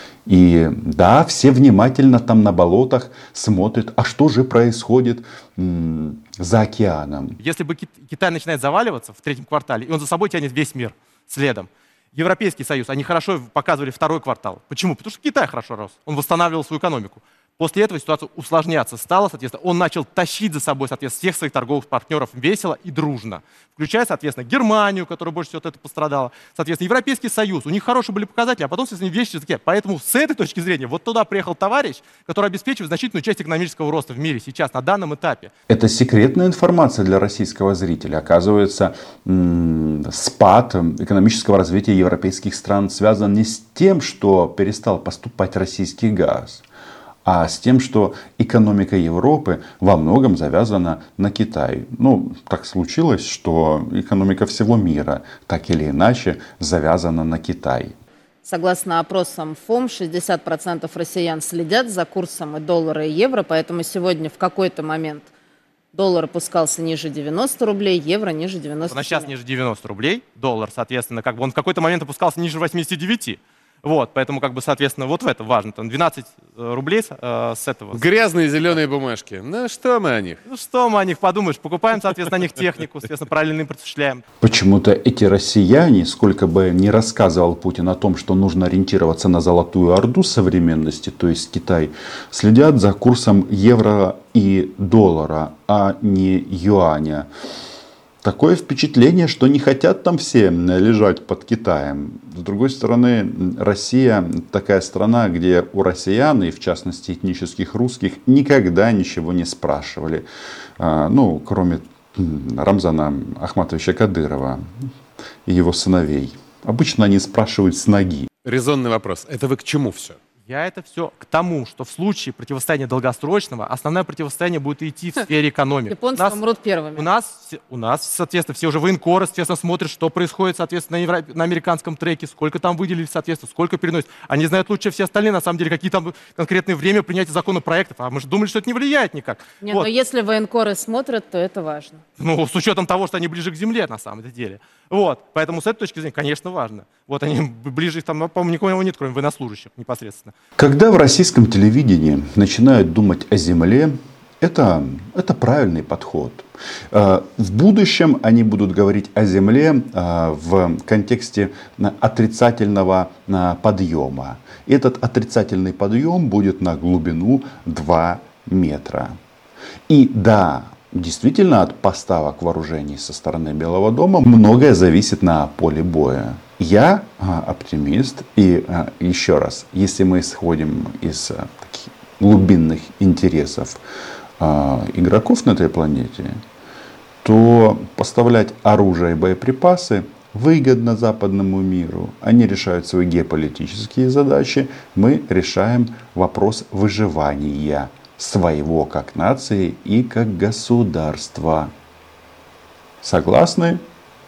И да, все внимательно там на болотах смотрят, а что же происходит за океаном. Если бы Китай начинает заваливаться в третьем квартале, и он за собой тянет весь мир следом, Европейский Союз, они хорошо показывали второй квартал. Почему? Потому что Китай хорошо рос. Он восстанавливал свою экономику. После этого ситуация усложняться стала, соответственно, он начал тащить за собой, соответственно, всех своих торговых партнеров весело и дружно, включая, соответственно, Германию, которая больше всего от этого пострадала, соответственно, Европейский Союз. У них хорошие были показатели, а потом, соответственно, вещи такие. Поэтому с этой точки зрения вот туда приехал товарищ, который обеспечивает значительную часть экономического роста в мире сейчас, на данном этапе. Это секретная информация для российского зрителя. Оказывается, спад экономического развития европейских стран связан не с тем, что перестал поступать российский газ, а с тем, что экономика Европы во многом завязана на Китай. Ну, так случилось, что экономика всего мира так или иначе завязана на Китай. Согласно опросам ФОМ, 60% россиян следят за курсом и доллара, и евро, поэтому сегодня в какой-то момент доллар опускался ниже 90 рублей, евро ниже 90 На сейчас ниже 90 рублей, доллар, соответственно, как бы он в какой-то момент опускался ниже 89. Вот, поэтому, как бы, соответственно, вот в это важно. Там 12 э, рублей э, с этого. Грязные зеленые бумажки. Ну, что мы о них? Ну, что мы о них подумаешь? Покупаем, соответственно, на них технику, соответственно, параллельно импорт осуществляем. Почему-то эти россияне, сколько бы не рассказывал Путин о том, что нужно ориентироваться на золотую орду современности, то есть Китай, следят за курсом евро и доллара, а не юаня такое впечатление, что не хотят там все лежать под Китаем. С другой стороны, Россия такая страна, где у россиян, и в частности этнических русских, никогда ничего не спрашивали. А, ну, кроме Рамзана Ахматовича Кадырова и его сыновей. Обычно они спрашивают с ноги. Резонный вопрос. Это вы к чему все? Я это все к тому, что в случае противостояния долгосрочного основное противостояние будет идти в сфере экономики. Японцы нас, умрут первыми. У нас, у нас, соответственно, все уже военкоры, соответственно, смотрят, что происходит, соответственно, на, евро... на американском треке, сколько там выделили, соответственно, сколько переносят. Они знают лучше все остальные, на самом деле, какие там конкретные время принятия законопроектов. А мы же думали, что это не влияет никак. Не, вот. но если военкоры смотрят, то это важно. Ну, с учетом того, что они ближе к земле, на самом деле. Вот. Поэтому с этой точки зрения, конечно, важно. Вот они ближе, там, по-моему, никого нет, кроме военнослужащих непосредственно. Когда в российском телевидении начинают думать о земле, это, это правильный подход. Э, в будущем они будут говорить о Земле э, в контексте отрицательного э, подъема. Этот отрицательный подъем будет на глубину 2 метра. И да, Действительно, от поставок вооружений со стороны Белого дома многое зависит на поле боя. Я а, оптимист. И а, еще раз, если мы исходим из а, таких глубинных интересов игроков на этой планете, то поставлять оружие и боеприпасы выгодно западному миру. Они решают свои геополитические задачи. Мы решаем вопрос выживания своего как нации и как государства. Согласны?